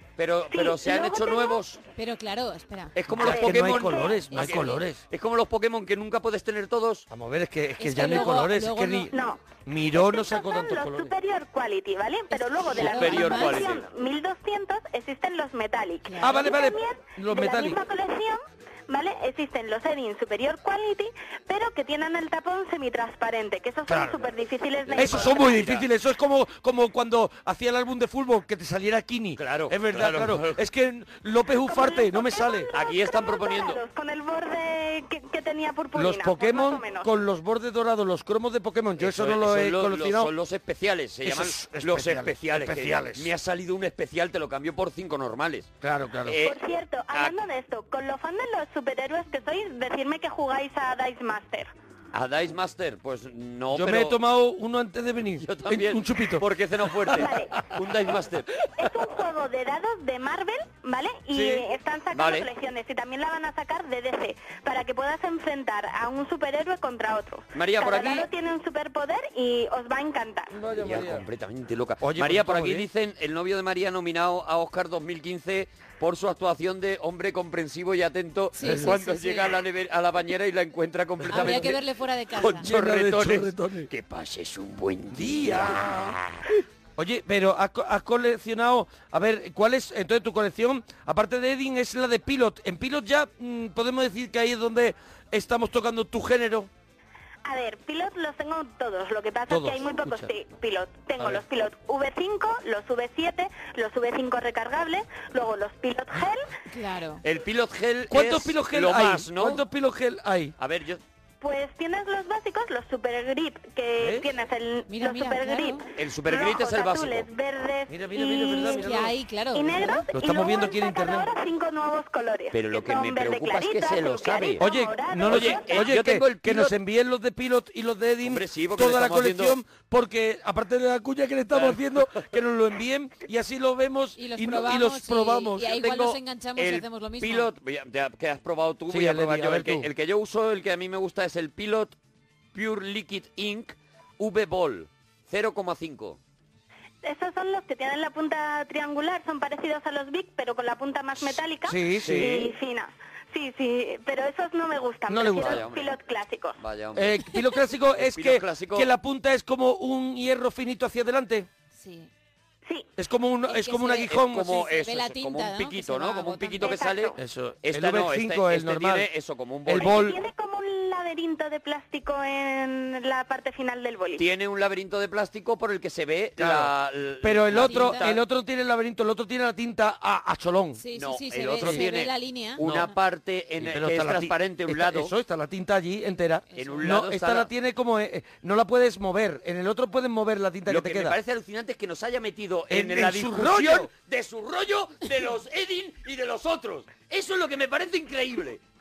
Pero, Sí, pero se han luego hecho tengo- nuevos. Pero claro, espera. Es como Ah, los es que no hay Pokémon. colores, no hay Es- colores. Es como los Pokémon que nunca puedes tener todos. Vamos a ver, es que, es que Es ya que no hay luego- colores, es luego que ni- no- Miró no Estos sacó son tantos los colores. superior quality, ¿vale? Pero luego de la Superior misma quality. colección 1200 existen los metallic. Ah, vale, Y vale, también los de metallic. la misma colección, ¿vale? Existen los Edin superior quality, pero que tienen el tapón semitransparente, que esos Claro. son súper difíciles de Eso son muy difíciles, eso es como, como cuando hacía el álbum de fútbol que te saliera Kini. Claro, Es verdad, claro. claro. Es que López Ufarte no me sale. Aquí están proponiendo. Con el borde que, que tenía purpurina. Los pues, más Pokémon o menos. con los bordes dorados, los cromos de Pokémon, yo eso, es- no lo he son los- los- coleccionado. Son los especiales, se Esos llaman especiales, los especiales. que especiales. me ha salido un especial, te lo cambio por cinco normales. Claro, claro. Eh, Por cierto, hablando de esto, con lo fan de los superhéroes que sois, decirme que jugáis a Dice Master. a Dice Master, pues no, yo pero... me he tomado uno antes de venir. Yo también. Un chupito. Porque ceno fuerte. Vale. Un Dice Master. Es un juego de dados de Marvel, ¿vale? Y Sí, eh, están sacando vale. colecciones y también la van a sacar de DC para que puedas enfrentar a un superhéroe contra otro. María, por Cada aquí- dado tiene un superpoder y os va a encantar. Vaya Ya, María. completamente loca. Oye, María, pues por está muy aquí bien. dicen el novio de María nominado a Oscar 2015 por su actuación de hombre comprensivo y atento Sí, sí, cuando sí, sí. llega A, la neve- a la bañera y la encuentra completamente Habría que verle fuera de casa. con chorretones. chorretones. Que pases un buen Día. día. Oye, pero has, co- has coleccionado, a ver, ¿cuál es entonces tu colección? Aparte de Edding es la de Pilot. En Pilot ya mm, podemos decir que ahí es donde estamos tocando tu género. A ver, pilot los tengo todos, lo que pasa Todos, es que hay muy pocos escucha. sí, pilot. A Tengo ver. los pilot V5, los V7, los V5 recargables, luego los pilot gel, Claro. El Pilot Gel ¿Cuántos es Pilot Gel lo hay? más, ¿no? ¿Cuántos Pilot Gel hay? A ver, yo... pues tienes los básicos, los super grip, que ¿Ves? tienes el Mira, los mira, super claro. grip. El Super Grit rojos, es el básico. azules, verdes Mira, mira, mira, y- verdad, Es Mm, que hay, claro. y negros Lo y estamos luego viendo han aquí en sacado internet. ahora cinco nuevos colores. Pero lo que son me verde preocupa es que clarito, se lo azul sabe. clarito, Oye, morado, no lo Oye, rosa. eh, oye, yo que, tengo el que Pilot- nos envíen los de Pilot y los de Edding Hombre, sí, porque le toda la estamos haciendo- colección, porque aparte de la cuña que le estamos haciendo, que nos lo envíen y así lo vemos Y los no- probamos los y- probamos. y ahí- Yo igual tengo nos enganchamos y el hacemos lo mismo. Pilot, voy a- ya que has probado tú, Sí, voy a el Eddie, probar yo. a ver el, que, tú. el que yo uso, el que a mí me gusta es el Pilot Pure Liquid Ink V Ball 0,5. esos son los que tienen la punta triangular, son parecidos a los Big, pero con la punta más metálica Sí, sí. y fina. Sí, sí, pero esos no me gustan. No le prefiero gusta. Vaya, hombre. Pilot clásicos. Vaya, hombre. Eh, pilo clásico es Pilo que, clásico. que la punta es como un hierro finito hacia adelante. Sí. Sí, Es como un, es que como un se ve- aguijón. Es como, Sí, se eso, ve la eso, como tinta, un ¿no? piquito, Que se ¿no? va Como un piquito que sale. agotando. Eso, Esta el no, V5 este- el este normal. tiene eso, como un El boli. bol. tiene como un laberinto de plástico en la parte final del boli. Tiene un laberinto de plástico por el que se ve Claro. la, l- Pero el la otro, tinta. el otro tiene el laberinto, el otro tiene la tinta a, a cholón. Sí, No, sí, sí, el se, otro ve, se tiene ve la línea. una No. parte en Sí, el pero que es está la ti- transparente un está- lado. Eso, está la tinta allí entera. En un No, lado está esta la... la- tiene como... eh, eh, no la puedes mover. En el otro puedes mover la tinta Lo que que te me queda. parece alucinante es que nos haya metido en, En- la en su discusión rollo. de su rollo, de los Edin y de los otros. Eso es lo que me parece increíble.